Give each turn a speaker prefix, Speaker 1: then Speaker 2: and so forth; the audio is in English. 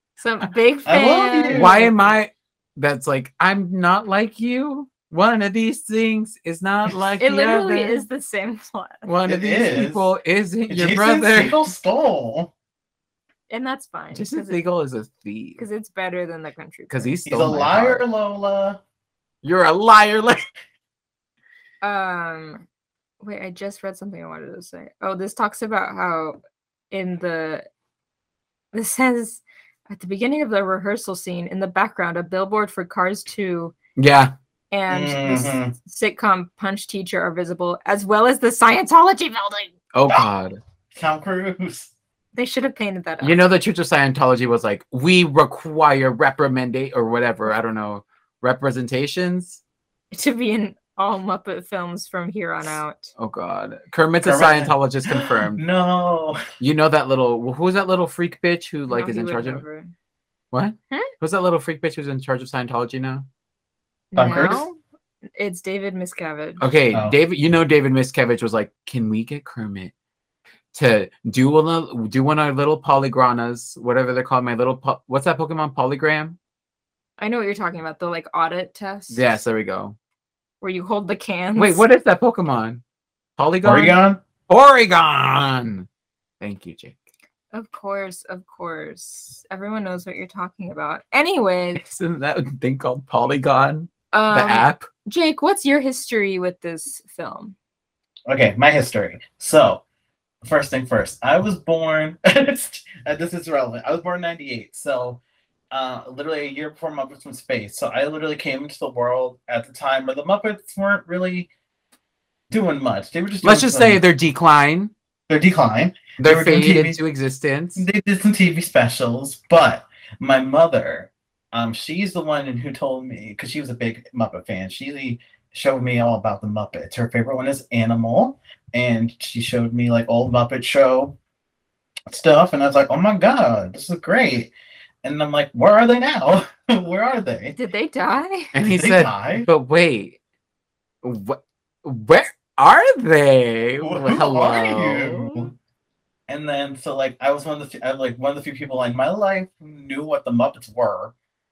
Speaker 1: Some big
Speaker 2: I love you.
Speaker 1: fan.
Speaker 3: why am I that's like I'm not like you? One of these things is not like
Speaker 1: It
Speaker 3: the
Speaker 1: literally
Speaker 3: other.
Speaker 1: is the same plot,
Speaker 3: one of
Speaker 2: It
Speaker 3: these
Speaker 2: is.
Speaker 3: people isn't your
Speaker 2: Jason
Speaker 3: brother.
Speaker 2: Segel stole.
Speaker 1: and that's fine because
Speaker 3: Jason Siegel is a thief.
Speaker 1: it's better than the Country
Speaker 3: Because
Speaker 1: Bears.
Speaker 3: he
Speaker 2: He's
Speaker 3: stole
Speaker 2: a
Speaker 3: my
Speaker 2: liar,
Speaker 3: heart.
Speaker 2: Lola.
Speaker 3: You're a liar. li-
Speaker 1: um wait i just read something i wanted to say oh this talks about how in the this says at the beginning of the rehearsal scene in the background a billboard for cars 2
Speaker 3: yeah.
Speaker 1: and the s-
Speaker 2: Mhm.
Speaker 1: sitcom punch teacher are visible as well as the scientology building
Speaker 3: Oh God.
Speaker 2: Tom Cruise.
Speaker 1: they should have painted that up
Speaker 3: You know the Church of Scientology was like, we require reprimandate or whatever. I don't know representations.
Speaker 1: to be in all muppet films from here on out
Speaker 3: Oh God. Kermit's a
Speaker 2: Kermit-
Speaker 3: Scientologist confirmed.
Speaker 2: no.
Speaker 3: You know that little who's that little freak bitch who like
Speaker 1: No,
Speaker 3: is
Speaker 1: he
Speaker 3: in
Speaker 1: would
Speaker 3: charge of
Speaker 1: never.
Speaker 3: what?
Speaker 1: Huh?
Speaker 3: Who's that little freak bitch who's in charge of Scientology now?
Speaker 2: Tom Cruise?
Speaker 1: No, it's david miscavige
Speaker 3: Okay,
Speaker 2: Oh.
Speaker 3: David. You know David Miscavige was like, "Can we get Kermit to do one of do one of our little polygranas, whatever they're called? My little po- what's that Pokemon polygram?
Speaker 1: i know what you're talking about the like audit test
Speaker 3: Yes, there we go.
Speaker 1: where you hold the cans.
Speaker 3: Wait, what is that Pokemon? Polygon.
Speaker 2: Oregon?
Speaker 3: Oregon! Thank you, Jake.
Speaker 1: Of course, of course. Everyone knows what you're talking about. Anyways,
Speaker 3: Isn't that a thing called Polygon? The
Speaker 1: um,
Speaker 3: app.
Speaker 1: Jake, what's your history with this film?
Speaker 2: Okay, my history. So, first thing first, I was born. this is relevant. I was born in '98, so uh, literally a year before Muppets from Space. So I literally came into the world at the time where the Muppets weren't really doing much. They were just
Speaker 3: Let's
Speaker 2: doing
Speaker 3: just say
Speaker 2: some-
Speaker 3: their decline,
Speaker 2: their decline.
Speaker 3: their
Speaker 2: were doing
Speaker 3: fade
Speaker 2: TV.
Speaker 3: into existence.
Speaker 2: They did some TV specials, but my mother, um, she's the one who told me because she was a big Muppet fan. She showed me all about the Muppets. Her favorite one is Animal, and she showed me like old Muppet Show stuff, and I was like, "Oh my god, this is great!" And I'm like, where are they now? where are they?
Speaker 1: Did they die?
Speaker 3: And he
Speaker 2: Did they
Speaker 3: said,
Speaker 2: die?
Speaker 3: But wait, what? Where are they?
Speaker 2: Who
Speaker 3: Well,
Speaker 2: are
Speaker 3: Hello.
Speaker 2: you? And then so like I was one of the few, I, like one of the few people in my life who knew what the Muppets were.